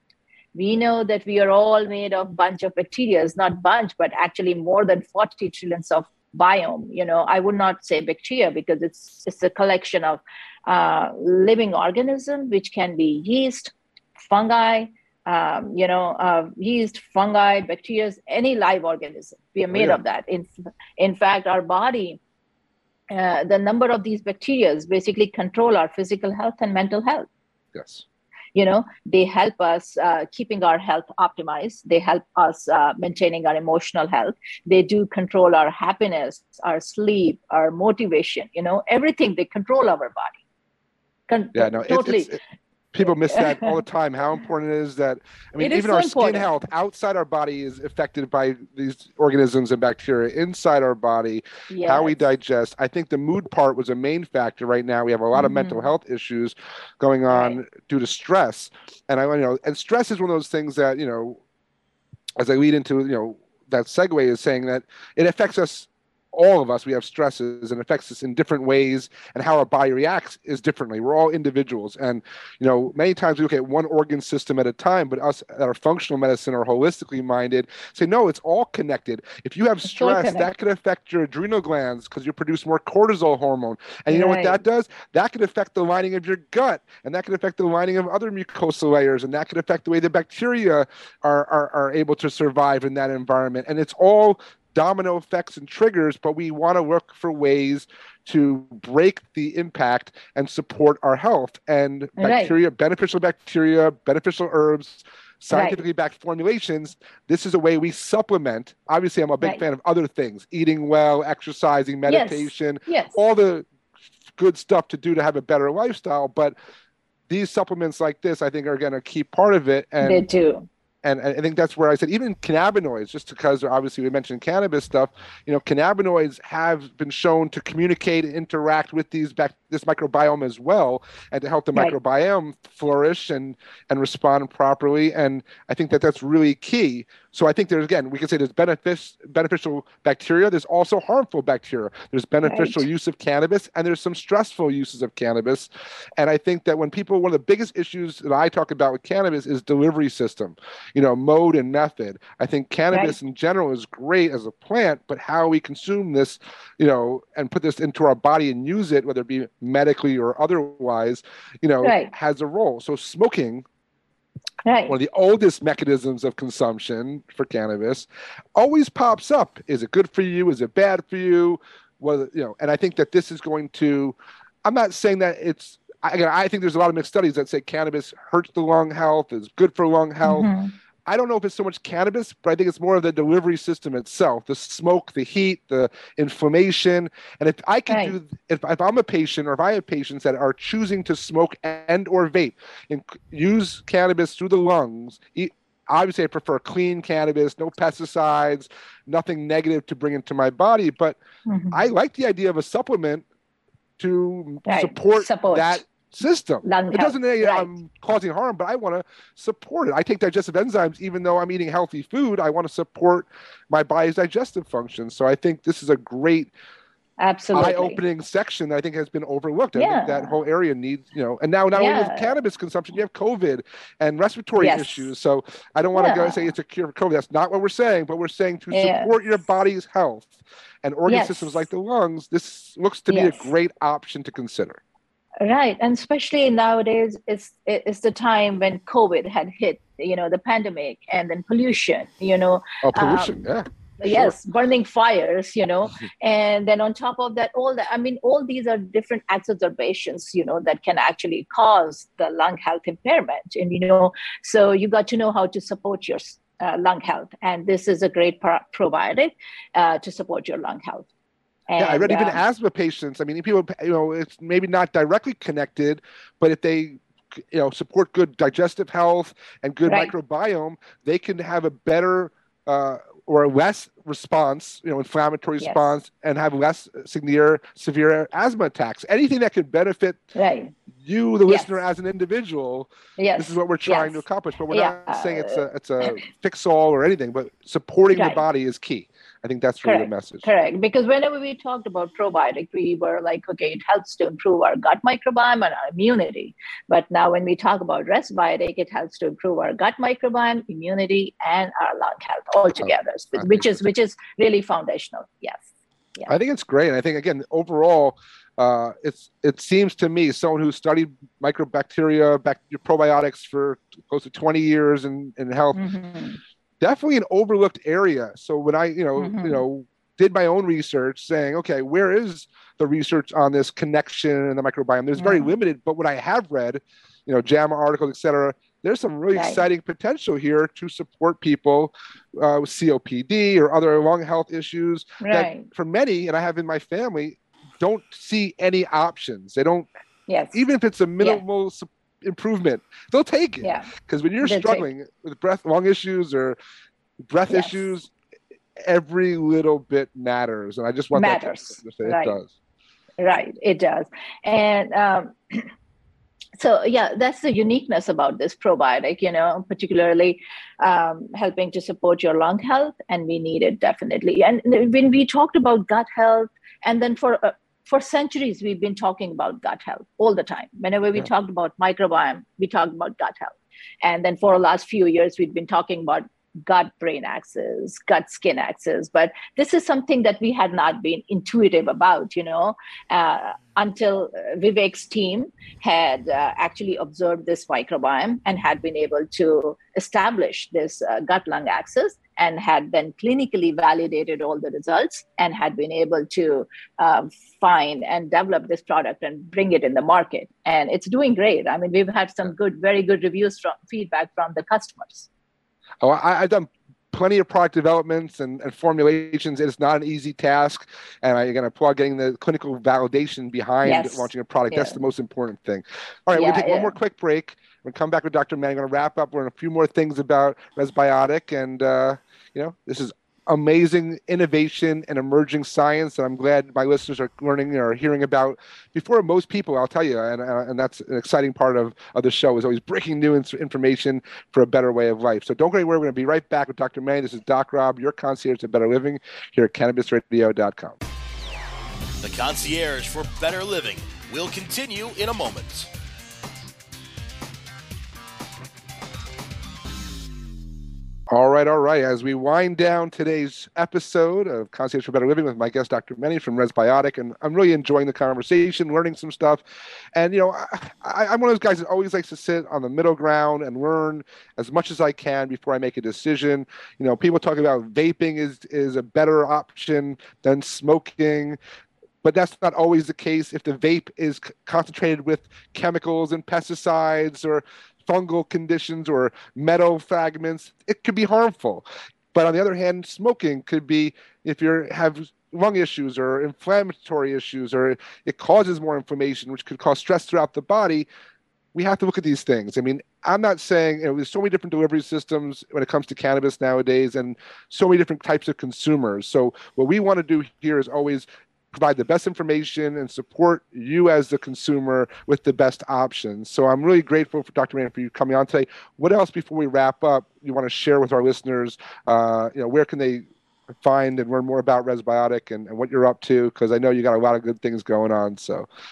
We know that we are all made of bunch of bacteria not bunch but actually more than 40 trillions of biome you know i would not say bacteria because it's it's a collection of uh, living organism which can be yeast fungi um, you know uh, yeast fungi bacteria any live organism. We are made oh, yeah. of that. In in fact our body uh, the number of these bacteria basically control our physical health and mental health. Yes you know they help us uh, keeping our health optimized. They help us uh, maintaining our emotional health. They do control our happiness our sleep our motivation you know everything they control our body. Con- yeah no totally. it's, it's, people miss that all the time how important it is that i mean even so our important. skin health outside our body is affected by these organisms and bacteria inside our body yes. how we digest i think the mood part was a main factor right now we have a lot mm-hmm. of mental mm-hmm. health issues going on right. due to stress and i you know and stress is one of those things that you know as i lead into you know that segue is saying that it affects us all of us we have stresses and affects us in different ways and how our body reacts is differently. We're all individuals. And you know many times we look at one organ system at a time but us that are functional medicine or holistically minded say no it's all connected. If you have stress that could affect your adrenal glands because you produce more cortisol hormone. And you know what that does? That could affect the lining of your gut and that could affect the lining of other mucosal layers and that could affect the way the bacteria are, are, are able to survive in that environment. And it's all domino effects and triggers, but we want to look for ways to break the impact and support our health. And bacteria, right. beneficial bacteria, beneficial herbs, scientifically right. backed formulations, this is a way we supplement. Obviously, I'm a big right. fan of other things eating well, exercising, meditation, yes. Yes. all the good stuff to do to have a better lifestyle. But these supplements like this, I think, are going to keep part of it. And they do and I think that's where I said even cannabinoids, just because obviously we mentioned cannabis stuff, you know, cannabinoids have been shown to communicate and interact with these back this microbiome as well, and to help the right. microbiome flourish and and respond properly. And I think that that's really key. So I think there's again, we can say there's benefits, beneficial bacteria. There's also harmful bacteria. There's beneficial right. use of cannabis, and there's some stressful uses of cannabis. And I think that when people, one of the biggest issues that I talk about with cannabis is delivery system, you know, mode and method. I think cannabis right. in general is great as a plant, but how we consume this, you know, and put this into our body and use it, whether it be medically or otherwise, you know, right. has a role. So smoking Right. One of the oldest mechanisms of consumption for cannabis always pops up. Is it good for you? Is it bad for you? Well, you know, and I think that this is going to. I'm not saying that it's. Again, I think there's a lot of mixed studies that say cannabis hurts the lung health, is good for lung health. Mm-hmm. I don't know if it's so much cannabis, but I think it's more of the delivery system itself, the smoke, the heat, the inflammation. And if I can right. do, if, if I'm a patient or if I have patients that are choosing to smoke and or vape and use cannabis through the lungs, eat, obviously I prefer clean cannabis, no pesticides, nothing negative to bring into my body. But mm-hmm. I like the idea of a supplement to right. support, support, that system. It doesn't mean right. I'm causing harm, but I want to support it. I take digestive enzymes, even though I'm eating healthy food. I want to support my body's digestive function. So I think this is a great absolutely eye-opening section that I think has been overlooked. I yeah. think that whole area needs, you know, and now not yeah. only with cannabis consumption, you have COVID and respiratory yes. issues. So I don't want to yeah. go say it's a cure for COVID. That's not what we're saying, but we're saying to yes. support your body's health and organ yes. systems like the lungs. This looks to be a great option to consider. Right, and especially nowadays, it's it's the time when COVID had hit, you know, the pandemic and then pollution, you know. Oh, pollution, um, yeah. yes burning fires you know and then on top of that all that i mean all these are different exacerbations you know that can actually cause the lung health impairment and you know so you got to know how to support your uh, lung health and this is a great pro- probiotic uh, to support your lung health and, yeah, I read um, even asthma patients. I mean, people, you know, it's maybe not directly connected, but if they you know support good digestive health and good right. microbiome they can have a better uh, or less response, you know, inflammatory yes. response, and have less severe severe asthma attacks. Anything that can benefit right. you, the yes. listener, as an individual. Yes. This is what we're trying yes. to accomplish. But we're yeah. not saying it's a it's a fix all or anything. But supporting right. the body is key. I think that's really Correct. the message. Correct. Because whenever we talked about probiotic, we were like, okay, it helps to improve our gut microbiome and our immunity. But now when we talk about Resbiotic, it helps to improve our gut microbiome, immunity, and our lung health altogether, oh, which is which is really foundational. Yes. Yeah. I think it's great. And I think again, overall, uh, it's it seems to me someone who studied microbacteria, bac- probiotics for close to 20 years in, in health. Mm-hmm definitely an overlooked area. So when I, you know, mm-hmm. you know, did my own research saying, okay, where is the research on this connection and the microbiome? There's very limited, but what I have read, you know, JAMA articles, et cetera, there's some really right. exciting potential here to support people uh, with COPD or other lung health issues right. that for many, and I have in my family, don't see any options. They don't, yes. even if it's a minimal yeah improvement, they'll take it. Yeah. Because when you're struggling take... with breath, lung issues or breath yes. issues, every little bit matters. And I just want matters. that to say right. it does. Right, it does. And um, so yeah that's the uniqueness about this probiotic you know particularly um, helping to support your lung health and we need it definitely and when we talked about gut health and then for uh, for centuries we've been talking about gut health all the time whenever we yeah. talked about microbiome we talked about gut health and then for the last few years we've been talking about gut brain axis gut skin axis but this is something that we had not been intuitive about you know uh, until uh, vivek's team had uh, actually observed this microbiome and had been able to establish this uh, gut lung axis and had then clinically validated all the results and had been able to um, find and develop this product and bring it in the market. And it's doing great. I mean we've had some good very good reviews from feedback from the customers Oh, I, have done plenty of product developments and, and, formulations. It's not an easy task, and I'm going to applaud getting the clinical validation behind yes. launching a product. Yeah. That's the most important thing. All right, yeah, we'll take yeah. one more quick break. We'll come back with Dr. Manning. I'm going to wrap up. We're in a few more things about Resbiotic, and uh, you know, this is amazing innovation and emerging science that I'm glad my listeners are learning or hearing about before most people, I'll tell you. And, uh, and that's an exciting part of, of the show is always breaking new information for a better way of life. So don't go anywhere. We're going to be right back with Dr. May. This is Doc Rob, your concierge to better living here at cannabisradio.com. The concierge for better living will continue in a moment. All right, all right. As we wind down today's episode of Concierge for Better Living with my guest, Dr. Mani from Resbiotic, and I'm really enjoying the conversation, learning some stuff. And, you know, I, am one of those guys that always likes to sit on the middle ground and learn as much as I can before I make a decision. You know, people talk about vaping is, is a better option than smoking but that's not always the case if the vape is concentrated with chemicals and pesticides or fungal conditions or metal fragments, it could be harmful. But on the other hand, smoking could be if you have lung issues or inflammatory issues or it causes more inflammation, which could cause stress throughout the body. We have to look at these things. I mean, I'm not saying you know, there's so many different delivery systems when it comes to cannabis nowadays, and so many different types of consumers. So what we want to do here is always provide the best information and support you as the consumer with the best options. So I'm really grateful for Dr. Mann for you coming on today. What else before we wrap up you want to share with our listeners? Uh, you know, where can they find and learn more about Resbiotic and, and what you're up to? Because I know you got a lot of good things going on. So.